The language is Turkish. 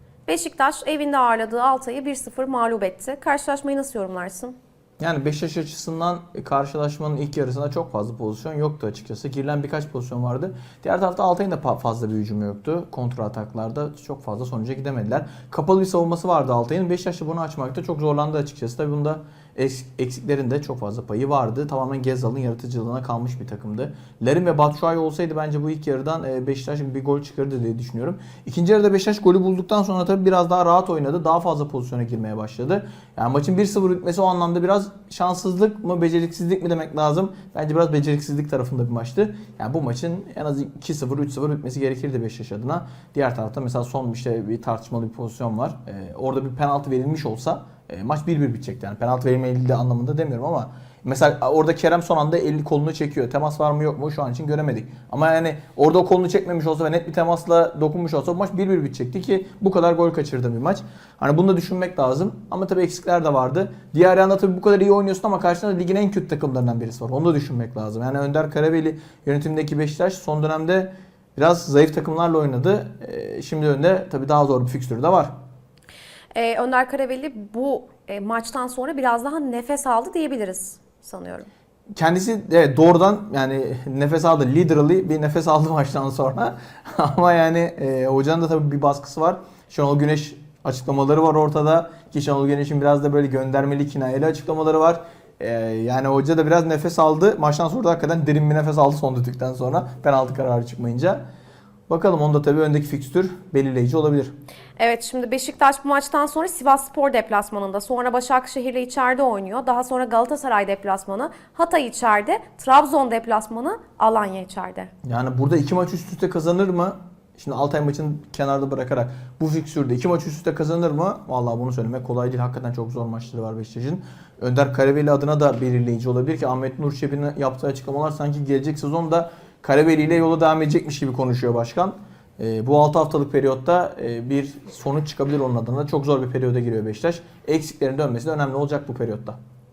Beşiktaş evinde ağırladığı Altay'ı 1-0 mağlup etti. Karşılaşmayı nasıl yorumlarsın? Yani Beşiktaş açısından karşılaşmanın ilk yarısında çok fazla pozisyon yoktu açıkçası. Girilen birkaç pozisyon vardı. Diğer tarafta Altay'ın da fazla bir hücumu yoktu. Kontra ataklarda çok fazla sonuca gidemediler. Kapalı bir savunması vardı Altay'ın. Beşiktaş da bunu açmakta çok zorlandı açıkçası. Tabii bunda eksiklerin de çok fazla payı vardı. Tamamen Gezal'ın yaratıcılığına kalmış bir takımdı. Lerin ve Batshuayi olsaydı bence bu ilk yarıdan e, Beşiktaş bir gol çıkardı diye düşünüyorum. İkinci yarıda Beşiktaş golü bulduktan sonra tabii biraz daha rahat oynadı. Daha fazla pozisyona girmeye başladı. Yani maçın 1-0 bitmesi o anlamda biraz şanssızlık mı, beceriksizlik mi demek lazım? Bence biraz beceriksizlik tarafında bir maçtı. Yani bu maçın en az 2-0, 3-0 bitmesi gerekirdi Beşiktaş adına. Diğer tarafta mesela son işte bir tartışmalı bir pozisyon var. Ee, orada bir penaltı verilmiş olsa e, maç 1-1 bitecekti. Yani penaltı verilmeli anlamında demiyorum ama Mesela orada Kerem son anda elini kolunu çekiyor. Temas var mı yok mu şu an için göremedik. Ama yani orada o kolunu çekmemiş olsa ve net bir temasla dokunmuş olsa maç 1-1 bitecekti ki bu kadar gol kaçırdı bir maç. Hani bunu da düşünmek lazım. Ama tabii eksikler de vardı. Diğer yanda tabii bu kadar iyi oynuyorsun ama karşında da ligin en kötü takımlarından birisi var. Onu da düşünmek lazım. Yani Önder Karabeli yönetimindeki Beşiktaş son dönemde biraz zayıf takımlarla oynadı. Ee, Şimdi önde tabii daha zor bir fikstürü de var. Ee, Önder Karaveli bu e, maçtan sonra biraz daha nefes aldı diyebiliriz sanıyorum. Kendisi evet, doğrudan yani nefes aldı. Literally bir nefes aldı maçtan sonra. Ama yani e, hocanın da tabii bir baskısı var. Şenol Güneş açıklamaları var ortada. Ki Şenol Güneş'in biraz da böyle göndermeli kinayeli açıklamaları var. E, yani hoca da biraz nefes aldı. Maçtan sonra da hakikaten derin bir nefes aldı son düdükten sonra. Penaltı kararı çıkmayınca. Bakalım onda tabii öndeki fikstür belirleyici olabilir. Evet şimdi Beşiktaş bu maçtan sonra Sivas Spor deplasmanında, sonra Başakşehir'le içeride oynuyor. Daha sonra Galatasaray deplasmanı, Hatay içeride, Trabzon deplasmanı, Alanya içeride. Yani burada iki maç üst üste kazanır mı? Şimdi Altay maçını kenarda bırakarak bu fikstürde iki maç üst üste kazanır mı? Vallahi bunu söylemek kolay değil. Hakikaten çok zor maçları var Beşiktaş'ın. Önder Karabeli adına da belirleyici olabilir ki Ahmet Nur Çebi'nin yaptığı açıklamalar sanki gelecek sezonda Karabeli ile yola devam edecekmiş gibi konuşuyor başkan. Ee, bu 6 haftalık periyotta e, bir sonuç çıkabilir onun adına. Çok zor bir periyoda giriyor Beşiktaş. Eksiklerin dönmesi de önemli olacak bu periyotta.